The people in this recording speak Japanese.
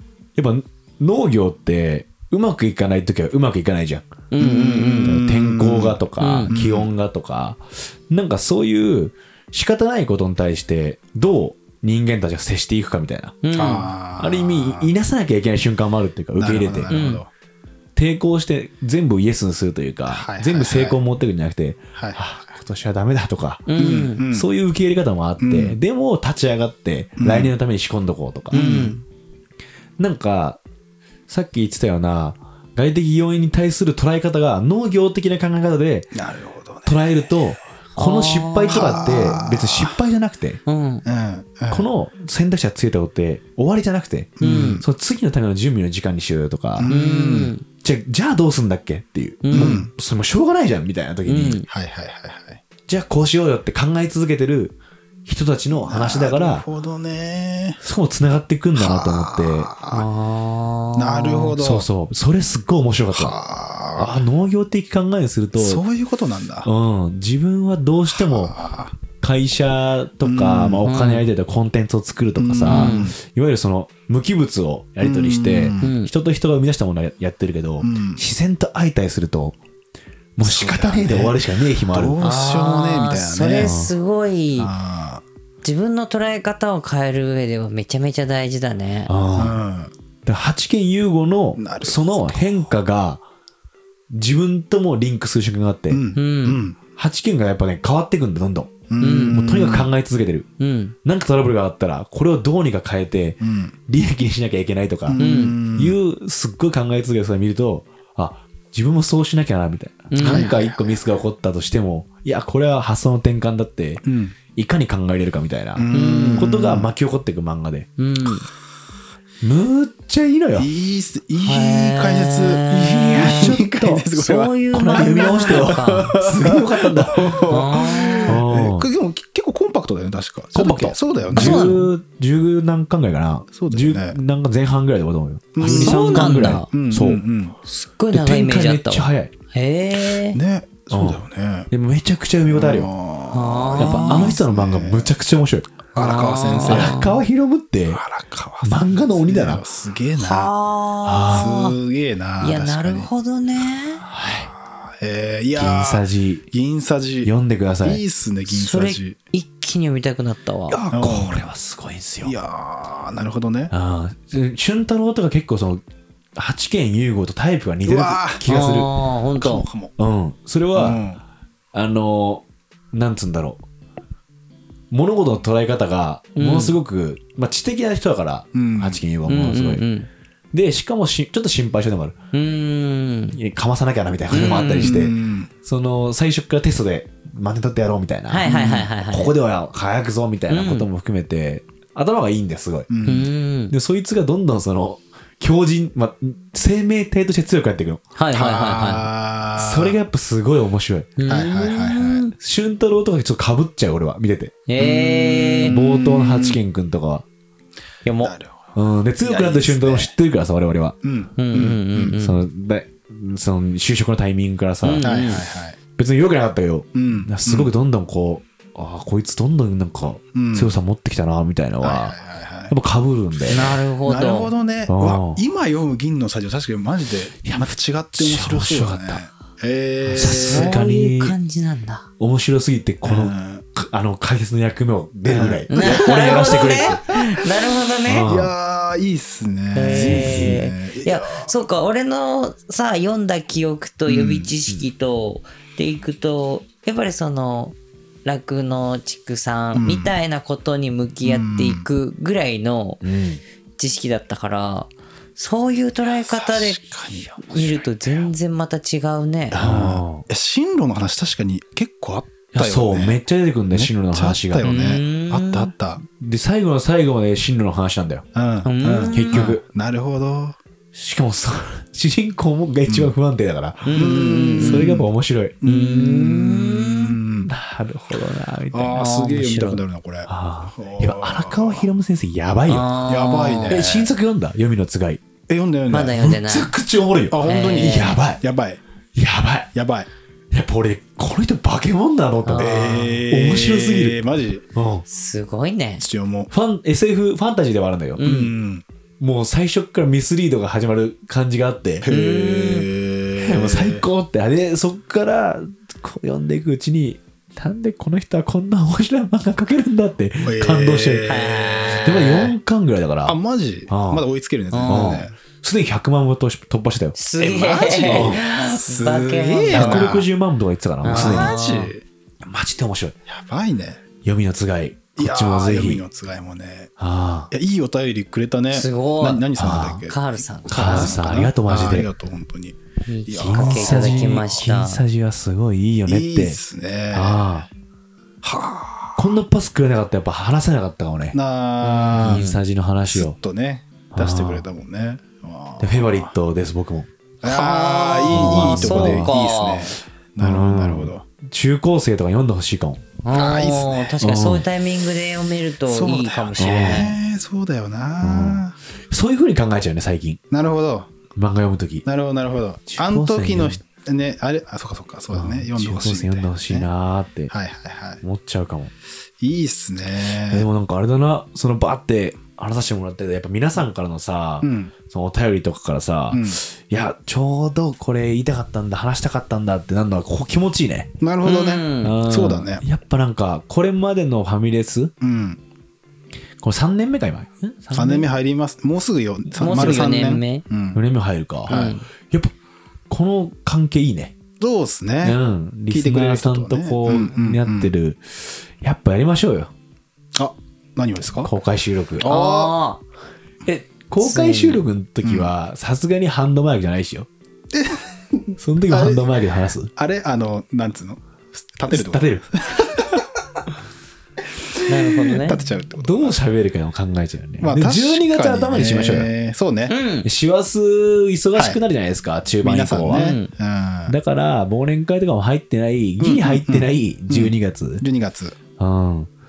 やっぱ農業ってうまくいかない時はうまくいかないじゃん、うんうんうん天候がとうか、ん気温がとかなんかそういう仕方ないことに対してどう人間たちが接していくかみたいな、うんーあーある意味いなさなきゃいけない瞬間もあるっていうか受け入れてなるほどなるほど抵抗して全部イエスにするというか、はいはいはい全部成功を持ってくんじゃなくて、はいあ今年はダメだとか、うんうんうんそういう受け入れ方もあって、うんでも立ち上がって来年のために仕込んどこうとか、うんなんかさっき言ってたような外的要因に対する捉え方が農業的な考え方でなるほどね。捉えるとこの失敗とかって別に失敗じゃなくてうんうん。この選択肢がついたことって終わりじゃなくて、うんその次のための準備の時間にしようよとか、うんうんじゃあじゃあどうすんだっけっていう、ううんん。それもうしょうがないじゃんみたいな時に、うんはいはいはいはい。じゃあこうしようよって考え続けてる人たちの話だかなるらほどね。そこもつながっていくんだなと思ってあはあなるほど。そうそうそれすっごい面白かったはああ農業的考えにするとそういうことなんだ。うん、自分はどうしてもあ会社とか、うんまあ、お金やりたいとかコンテンツを作るとかさ、うんいわゆるその無機物をやり取りして、うんうん人と人が生み出したものをやってるけど、うん自然と相対するともう仕方ねえで終わるしかねえ日もある、どうしようもねえみたいなあねーそれすごいあ自分の捉え方を変える上ではめちゃめちゃ大事だねうんだかあ。ら八犬優吾のなるほどその変化が自分ともリンクする瞬間があって、うん。うん。八犬がやっぱね変わっていくんだどんどん、うんもうとにかく考え続けてるうんなんかトラブルがあったらこれをどうにか変えてうん。利益にしなきゃいけないとか、うんいうすっごい考え続けてそれ見るとあ自分もそうしなきゃなみたいな、うんなんか一個ミスが起こったとしてもいやこれは発想の転換だってうん。いかに考えれるかみたいなうんことが巻き起こっていく漫画でうんむっちゃいいのよいいっす、いい解説。へーいい解説、これは。そういうこの読み直してよすげえよかったんだあうんえでも結構コンパクトだよね、確か。コンパクトそうだよね。あそうなの10 10何巻ぐらいかなそうだよね10何巻前半ぐらいで終わるとうん思うよそうな12んだ巻ぐらうんいそううんーすっごいで長いイ展メージ開あめっったちゃわ早いへえうんね、そうだよね。でもめちゃくちゃ読み応えあるよああやっぱあの人の漫画むちゃくちゃ面白いー荒川先生。荒川博夢って荒川先漫画の鬼だな生。すげえな。あすげえな。あいや確かなにるほどねえーいやー銀さじ銀さじ。読んでくださいいいっすね、銀そされじ。一気に読みたくなったわあここれはすごいんすよいやー、なるほどね。あー俊太郎とか結構その八軒優吾とタイプが似てるうわー気がするああ本かも当かも。うんそれうはんあのーなんつうんだろう物事の捉え方がうんものすごくまあ知的な人だからうん八軒優吾はうんものすごうんういんでしかもしちょっと心配性でもあるうーんいやかまさなきゃなみたいなこともあったりしてうんその最初からテストで真似取ってやろうみたいなはいはいはいはいはいここでは輝くぞみたいなことも含めて、頭がいいんですごい。ううんーんで、そいつがどんどんその、強靭、ま、生命体として強くなっていくの。はいはいはあーそれがやっぱすごい面白い。いはいはいはいはいはうーん俊太郎とかちょっと被っちゃう俺は、見てて。ええい冒頭の八軒くんとかは。やもなるほうん、で、強くなった俊太郎知ってるからさ、我々は。ど。うん。ううんうんうんうんその、だその就職のタイミングからさ、うんはいはいはい。別に良くなかったけど、うんすごくどんどんこう、ああ、こいつどんどんなんかうん強さ持ってきたな、みたいなのはいは、はいはいはいやっぱ被るんで。なるほどなるほどね。うんわ今読む銀の作業、確かにマジで、また違って面白そうだ面白かね。えさすーがそういう感じなんだ面白すぎて、こうのんかあの解説の役目を出るぐらい、なるほど 俺やらせてくれっねて。なるほどねいやー、いいっすえね。いいっすねいや、そうか、俺のさ、読んだ記憶と予備知識と、でいくと、やっぱりその、酪農畜うん産みたいなことに向き合っていくぐらいのうん知識だったから、そういう捉え方で確かにいや見ると全然また違うね。あ進路の話、確かに結構あっーたいやよね。そう、めっちゃ出てくるんだよ、進路の話あがった。よね。うんあったあった。で、最後の最後まで進路の話なんだよ。うんうんうん結局。なるほど。しかも そ、主人公もが一番不安定だから、うんそれがやっぱ面白い。うーん。なるほどな、みたいな。ああ、ーすげえ面白い読みたくなるな、これ。やあーやっぱ荒川博夢先生、やばいよ。あーばいね。え、新作読んだ読みのつがい。え、読んだよね。まだ読んでめないち。ゃくちゃおもろいよ。あ、本当に。えーやばい。やばい。やばい。やばい。やっぱ俺、この人化け物なのって思って。あえー面白すぎる。マジうんすごいね。父親も。ファン、SF ファンタジーではあるんだよ。ううんん。もう最初からミスリードが始まる感じがあって、へえ。もう最。高って、あれ、そっからこう読んでいくうちに、なんでこの人はこんな面白い漫画描けるんだって感動してる。へでーも4巻ぐらいだからあ、、マジあーまだ追いつけるね。全う然んねすでに100万部突突破してたよ。すげえ。マジすげえすげえなな。 160万部とか言ってたかあな、ーすでに。マジマジで面白い。やばいね。読みのつがい。いこやっちもーぜ闇ひ。のつがいもねあいやいいお便りくれたねすごいな何さんだったっけカールさんカールさんありがとうマジであーありがとう本当にいいきっあ。かけいただきました金サジはすごいいいよねって。いいっすねああ。こんなパス食えなかったらやっぱ話せなかったかもね。なあ金サジの話ずっを。とね出してくれたもんねあでーフェイバリットです、僕も。あはあーいいいいとこでいそいうかっすねなるほどなるほど中高生とか読んでほしいかも。あーいいっすねおー確かにそういうタイミングで読めるといいかもしれないいそうだよなそういうふうに考えちゃうね、最近。なるほど漫画読むとき。なるほどなるほど中高生あの時のひねあれあそっかそっかそうだね読んでほしい中高生みたい読んでほしいねなーってはいはいは思っちゃうかも。いいいっすでねもなんかあれだな、そのバーって話させてもらってて、やっぱ皆さんからのさ、うんそのお便りとかからさ、うんいや、ちょうどこれ言いたかったんだ、話したかったんだってなるのは、ここ気持ちいいね。なるほどねうんんそうだねやっぱなんか、これまでのファミレス、うんこれ3年目か今。ん3年目入りますもうすぐよさもうすぐ丸3 4年年目うん4年目入るか。はいうんやっぱ、この関係いいね。どうっすねうん。聞リいスてくれナるーさ人とんねとこうんうんうう、んになってる。やっぱやりましょうよ。あ何をですか公開収録。あえ、公開収録の時は、さすがにハンドマイクじゃないですよ。その時はハンドマイクで話す。あれあのなんつうの立てるってこと立てる。あなるほどね立てちゃうってことどう喋るかを考えちゃうよね。まあで確かにね12月頭にしましょうよ。そうねうん師走忙しくなるじゃないですか、中盤以皆さん降は。ねうんだから、忘年会とかも入ってない、ギリ入ってない12月。うん12月11